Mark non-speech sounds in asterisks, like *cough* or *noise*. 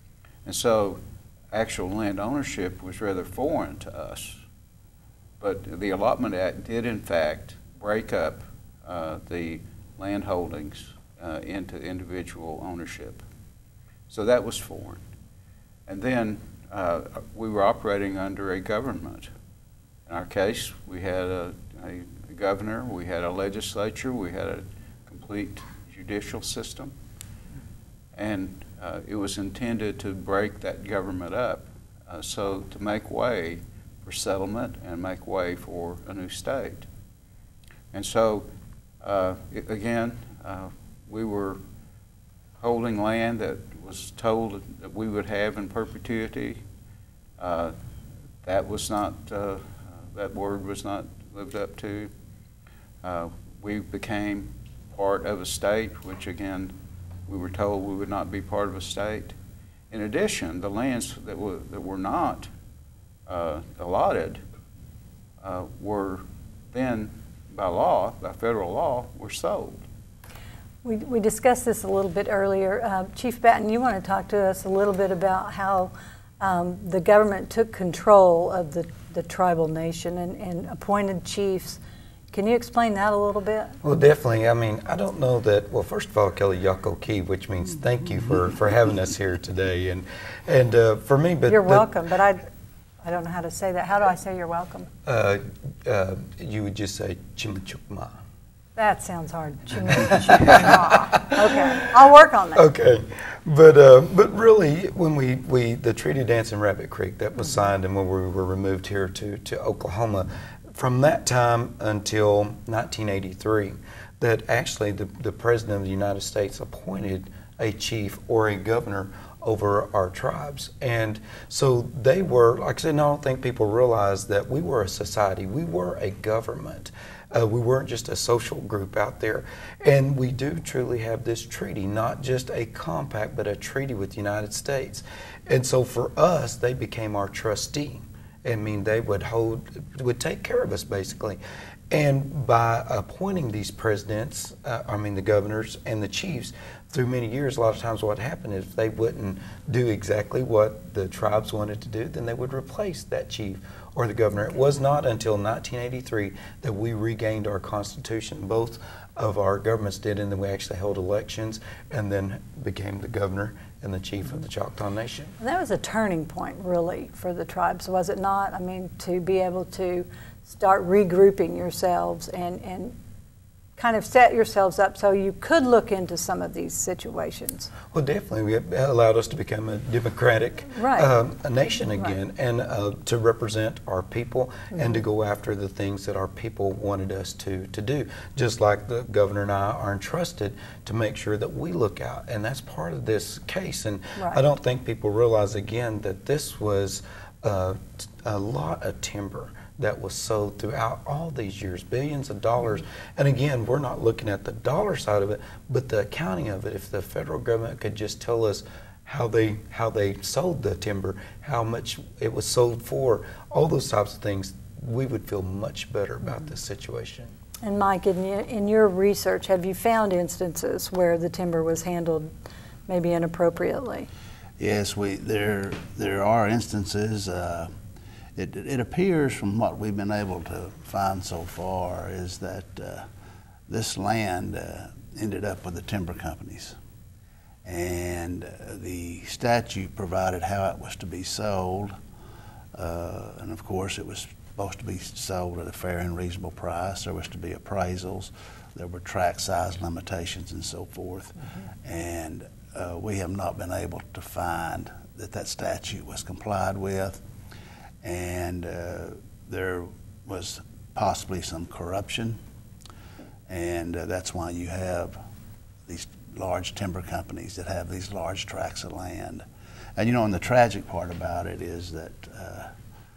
And so actual land ownership was rather foreign to us. But the Allotment Act did, in fact, break up uh, the land holdings uh, into individual ownership. So that was foreign. And then uh, we were operating under a government. In our case, we had a, a governor, we had a legislature, we had a complete judicial system. And uh, it was intended to break that government up uh, so to make way for settlement and make way for a new state. And so, uh, it, again, uh, we were holding land that was told that we would have in perpetuity. Uh, that was not, uh, that word was not lived up to. we became part of a state, which again, we were told we would not be part of a state. In addition, the lands that were, that were not uh, allotted uh, were then, by law, by federal law, were sold. We, we discussed this a little bit earlier. Uh, Chief Batton, you want to talk to us a little bit about how um, the government took control of the, the tribal nation and, and appointed chiefs can you explain that a little bit? Well, definitely. I mean, I don't know that. Well, first of all, Kelly Yakoke, which means thank you for, for having us here today, and and uh, for me, but you're welcome. But I, I don't know how to say that. How do I say you're welcome? Uh, uh, you would just say chimichukma. That sounds hard. *laughs* Okay, I'll work on that. Okay, but uh, but really, when we, we the Treaty Dancing Rabbit Creek that was signed, and when we were removed here to to Oklahoma from that time until 1983 that actually the, the President of the United States appointed a chief or a governor over our tribes. And so they were, like I said, I don't think people realize that we were a society, we were a government. Uh, we weren't just a social group out there. And we do truly have this treaty, not just a compact, but a treaty with the United States. And so for us, they became our trustee. I mean, they would hold, would take care of us basically. And by appointing these presidents, uh, I mean the governors and the chiefs, through many years, a lot of times what happened is if they wouldn't do exactly what the tribes wanted to do, then they would replace that chief or the governor. It was not until 1983 that we regained our constitution. Both of our governments did, and then we actually held elections and then became the governor and the chief of the Choctaw Nation. And that was a turning point, really, for the tribes, was it not? I mean, to be able to start regrouping yourselves and, and kind of set yourselves up so you could look into some of these situations. Well, definitely, it allowed us to become a democratic right. uh, a nation again, right. and uh, to represent our people mm-hmm. and to mm-hmm. go after the things that our people wanted us to to do. Just like the governor and I are entrusted to make sure that we look out, and that's part of this case. And right. I don't think people realize again that this was uh, a lot of timber that was sold throughout all these years, billions of dollars. And again, we're not looking at the dollar side of it, but the accounting of it. If the federal government could just tell us how they how they sold the timber, how much it was sold for, all those types of things, we would feel much better about mm-hmm. this situation. And Mike, in, in your research, have you found instances where the timber was handled maybe inappropriately? Yes, we there there are instances. Uh, it, it appears from what we've been able to find so far is that uh, this land uh, ended up with the timber companies. And uh, the statute provided how it was to be sold. Uh, and of course, it was supposed to be sold at a fair and reasonable price. There was to be appraisals. There were tract size limitations and so forth. Mm-hmm. And uh, we have not been able to find that that statute was complied with and uh, there was possibly some corruption, and uh, that's why you have these large timber companies that have these large tracts of land. And you know, and the tragic part about it is that uh,